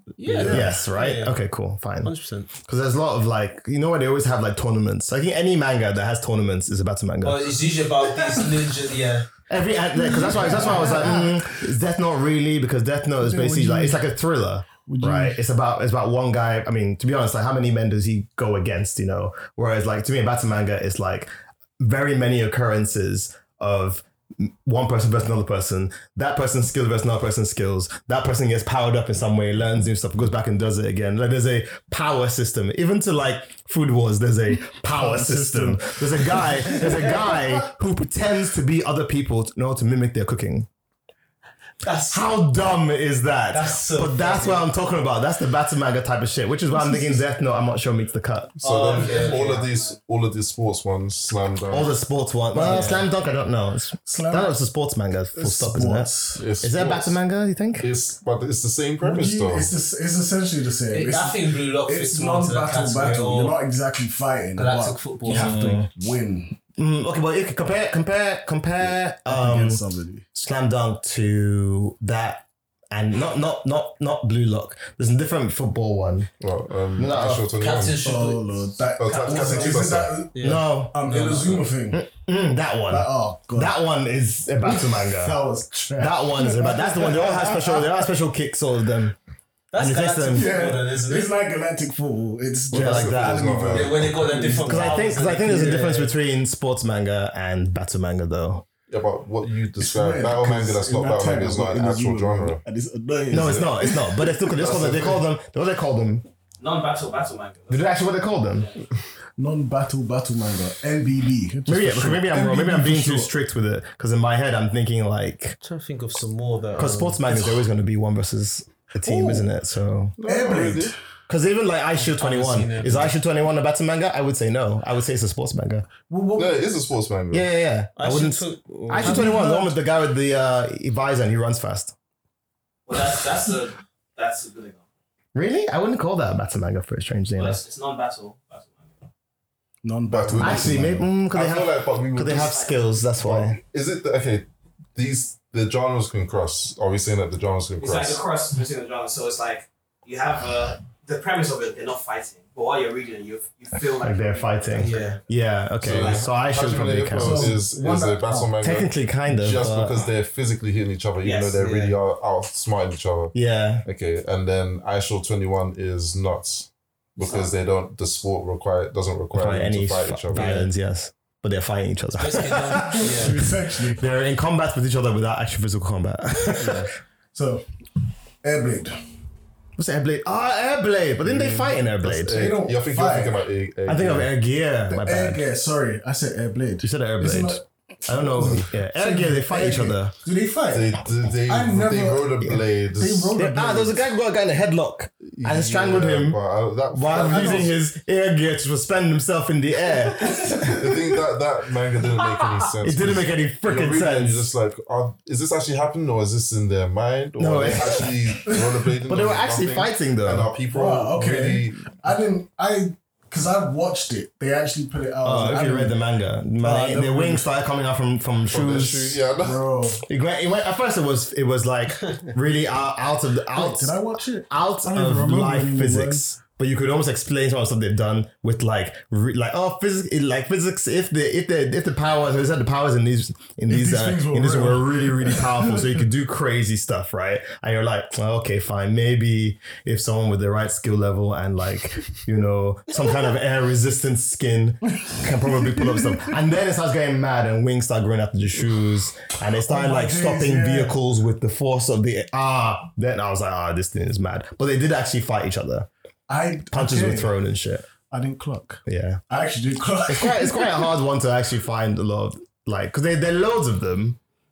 yeah, Yes, right. Yeah. Okay, cool, fine. hundred percent. Because there's a lot of like, you know what? They always have like tournaments. Like any manga that has tournaments is a battle manga. But it's usually about these ninja. Yeah, Every because that's why that's why I was like, mm, is Death Note really? Because Death Note is Yeah, would basically you- like it's like a thriller, would you- right? It's about it's about one guy. I mean, to be honest, like how many men does he go against? You know, whereas like to me, a battle manga is like very many occurrences of one person versus another person. That person's skills versus another person's skills. That person gets powered up in some way, learns new stuff, goes back and does it again. Like there's a power system. Even to like food wars, there's a power system. There's a guy, there's a guy who pretends to be other people in order to mimic their cooking. that's How dumb is that? That's so but that's funny. what I'm talking about. That's the battle manga type of shit, which is why I'm thinking Death Note, I'm not sure meets the cut. So Oh, then okay, okay. all of these, all of these sports ones slam down. All the sports one. Well, Slam Dunk, I don't know. It's, Slam- that was a sports manga, full stop, isn't it? Sports. It's Is there a sports. battle manga, you think? It's but it's the same Would premise you- though. It's, just, it's essentially the same. it, It's, I think Blue Lock it's fits more into that non-battle category. battle. or You're not exactly fighting. Galactic but football. You have to win Mm, okay, but you can compare, compare, compare um, against somebody. Slam Dunk to that, and not, not, not, not Blue Lock. There's a different football one. Well, um, No, Ashwell 21. Captain Oh Should. lord, that, Oh, that Captain wasn't- Tsubasa. isn't that Yeah. No, um No, no, Inazuma thing? mm, that one. Like, oh god, that one is a battle manga. that was trash. That one's about that's the one. They all have special. They all have special kicks. All of them. That's And it takes Galactic them- football, then, yeah, isn't it's it? like galactic football. It's just like that. anime It's not version. like- Yeah, when they got their different. Because I think because I think there's a Yeah. difference between sports manga and battle manga though. Yeah, but what you describe weird, battle manga because that's in not that battle time manga is it's not an Inazuma actual genre. Eleven, And it's annoying. No, it's not. It's not. But it's still they call them. They call them. What they call them? Non-battle battle manga. Did they actually what they call them? non-battle battle manga. NBB. just Maybe yeah, for because short. maybe I'm wrong. Maybe I'm NBB being for too short. strict with it. Because in my head I'm thinking like I'm trying to think of some more um, though. because sports manga is always going to be one versus a team, isn't it? So Airblade. because even like I Shield Twenty One seen it. is I Shield Twenty One a battle manga? I would say no. I would say it's a sports manga. Well, what- No, it is a sports manga. Yeah, yeah, yeah. I, wouldn't. I Shield Twenty One, the one with the guy with the uh, visor and he runs fast. Well, that's that's a that's a good example. Really? I wouldn't call that a battle manga for a strange name. Well, it's, it's non-battle battle manga. non-battle. Battle- Actually, battle maybe manga. mm, could I they feel have like, but we could would they have just- skills? That's why. Is it the, okay? These the genres can cross. Are we saying that the genres can It's like the cross? cross between the genres. So it's like you have uh, the premise of it. They're not fighting, but while you're reading, it, you you feel like Like they're fighting. Yeah. Yeah. Okay. So, So, like, I should Hajime probably no Ippo count. So, is, one is a that- battle oh, manga Technically, kind of. just but- because they're physically hitting each other, even Yes, though they yeah. really are outsmarting each other. Yeah. Okay, and then Aishul Twenty One is nuts because they don't. The sport require doesn't require By them any to fight fi- each other. violence, yes, but they're fighting each other. Basically, non- yeah. Essentially, They're in combat with each other without actual physical combat. so Airblade. What's Airblade? Ah, Airblade. But didn't they fight in Airblade? Hey, They don't you're, thinking, you're fight. thinking about egg, egg, I think of Air Gear. The My Air bad. Gear. Sorry, I said Airblade. You said Isn't Airblade. that- I don't know. Yeah, Air Gear. They fight each Air Gear. other. Do they fight? They they, they, I never- they rode a blade. They roll Yeah, the ah, there was a guy blades. who got a guy in a headlock and strangled Yeah, him. but I- that- while that- using his air gear to suspend himself in the air. I think that that manga didn't make any sense. it didn't make any You're freaking reading and sense. You're just like, are, is this actually happening or is this in their mind? Or No, are they it- actually rollerblading? but they or were actually nothing? fighting And though. are people Wow, okay. really? I didn't. I because I watched it. They actually put it out. Oh, as if an you read the anime. manga, man, Oh, they- I never their read wings started coming out from from From their shoes. shoe- Yeah, no. Bro, It went, it went, at first, it was it was like really out, out of the wait, out did I watch it? out I don't even of remember life anymore, physics. But you could almost explain some of the stuff they've done with like, re- like oh, physics, it- like physics. If the if the if the powers, they said the powers in these in If these, these uh, things were in these real. were really really powerful, so you could do crazy stuff, right? And you're like, "Oh, okay, fine, maybe if someone with the right skill level and like you know some kind of air resistant skin can probably pull up stuff. And then it starts getting mad, and wings start growing after the shoes, and they start my like days, stopping yeah. vehicles vehicles with the force of the ah. Then I was like, ah, this thing is mad. But they did actually fight each other. I Punches okay. were thrown and shit. I didn't clock. Yeah, I actually did clock. it's quite it's quite a hard one to actually find a lot of Like, because there, there are loads of them,